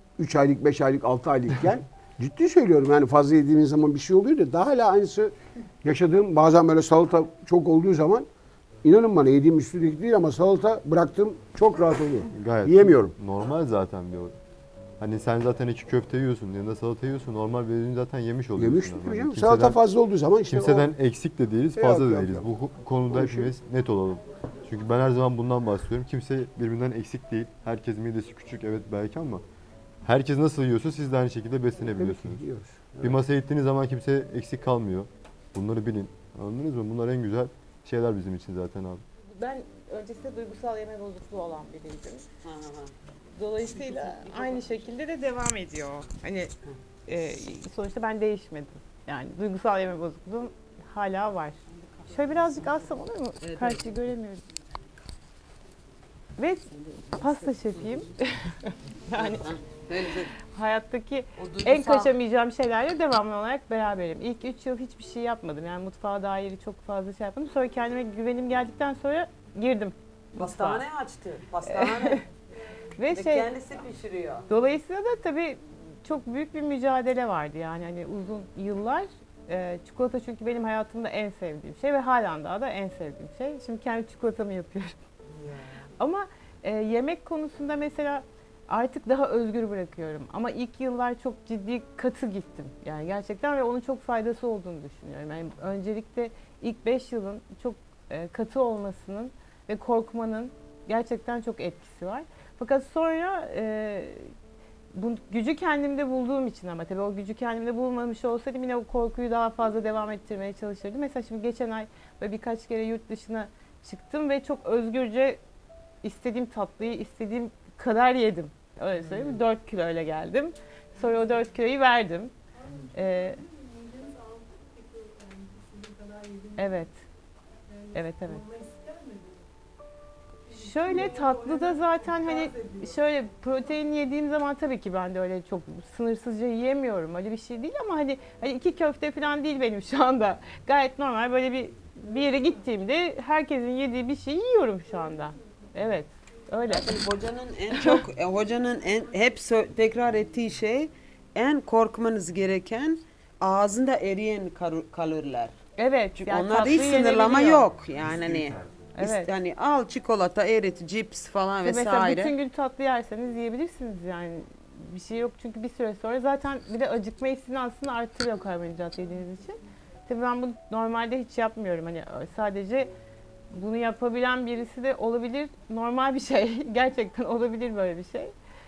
3 aylık, 5 aylık, 6 aylıkken. ciddi söylüyorum yani fazla yediğiniz zaman bir şey oluyor da daha hala aynısı yaşadığım bazen böyle salata çok olduğu zaman inanın bana yediğim üstündeki değil ama salata bıraktım çok rahat oluyor. Gayet Yiyemiyorum. Normal zaten diyor. Hani sen zaten iki köfte yiyorsun, yanında salata yiyorsun. Normal bir ürünü zaten yemiş oluyorsun. Yemiş tabii canım. kimseden- Salata fazla olduğu zaman işte Kimseden o, eksik de değiliz, Yok, fazla da yok, değiliz. yok. Bu konuda hepimiz net olalım. Çünkü ben her zaman bundan bahsediyorum. Kimse birbirinden eksik değil. Herkes midesi küçük evet belki ama herkes nasıl yiyorsa siz de aynı şekilde beslenebiliyorsunuz. Bir masaya gittiğiniz zaman kimse eksik kalmıyor. Bunları bilin. Anladınız mı? Bunlar en güzel şeyler bizim için zaten abi. Ben öncesinde duygusal yeme bozukluğu olan biriydim. Dolayısıyla aynı şekilde de devam ediyor. Hani e, sonuçta ben değişmedim. Yani duygusal yeme bozukluğum hala var. Şöyle birazcık alsam olur mu? Karşıyı göremiyorum. Ve pasta şefiyim. yani hayattaki en kaçamayacağım şeylerle devamlı olarak beraberim. İlk 3 yıl hiçbir şey yapmadım. Yani mutfağa dair çok fazla şey yapmadım. Sonra kendime güvenim geldikten sonra girdim. mutfağa. Pastane açtı. Pastane. Ve Ve şey kendisi pişiriyor. dolayısıyla da tabii çok büyük bir mücadele vardı yani hani uzun yıllar. Ee, çikolata çünkü benim hayatımda en sevdiğim şey ve halen daha da en sevdiğim şey. Şimdi kendi çikolatamı yapıyorum. Ama e, yemek konusunda mesela artık daha özgür bırakıyorum. Ama ilk yıllar çok ciddi katı gittim. Yani gerçekten ve onun çok faydası olduğunu düşünüyorum. Yani öncelikle ilk 5 yılın çok e, katı olmasının ve korkmanın gerçekten çok etkisi var. Fakat sonra e, bu gücü kendimde bulduğum için ama tabii o gücü kendimde bulmamış olsaydım yine o korkuyu daha fazla devam ettirmeye çalışırdım. Mesela şimdi geçen ay böyle birkaç kere yurt dışına çıktım ve çok özgürce istediğim tatlıyı istediğim kadar yedim. Öyle söyleyeyim. 4 kilo öyle geldim. Sonra o 4 kiloyu verdim. Ee, evet. Evet evet. Şöyle tatlı da zaten hani şöyle protein yediğim zaman tabii ki ben de öyle çok sınırsızca yiyemiyorum. Öyle bir şey değil ama hani, hani iki köfte falan değil benim şu anda. Gayet normal böyle bir bir yere gittiğimde herkesin yediği bir şeyi yiyorum şu anda. Evet. Öyle. Hocanın en çok, e, hocanın en hep tekrar ettiği şey en korkmanız gereken ağzında eriyen kaloriler. Evet. Çünkü yani onlar hiç sınırlama yenebiliyor. yok. Yani hani Evet. hani al çikolata, erit, cips falan Mesela vesaire. bütün gün tatlı yerseniz yiyebilirsiniz yani. Bir şey yok çünkü bir süre sonra zaten bir de acıkma hissini aslında arttırıyor karbonhidrat yediğiniz için. Tabii ben bunu normalde hiç yapmıyorum. Hani sadece bunu yapabilen birisi de olabilir. Normal bir şey. Gerçekten olabilir böyle bir şey.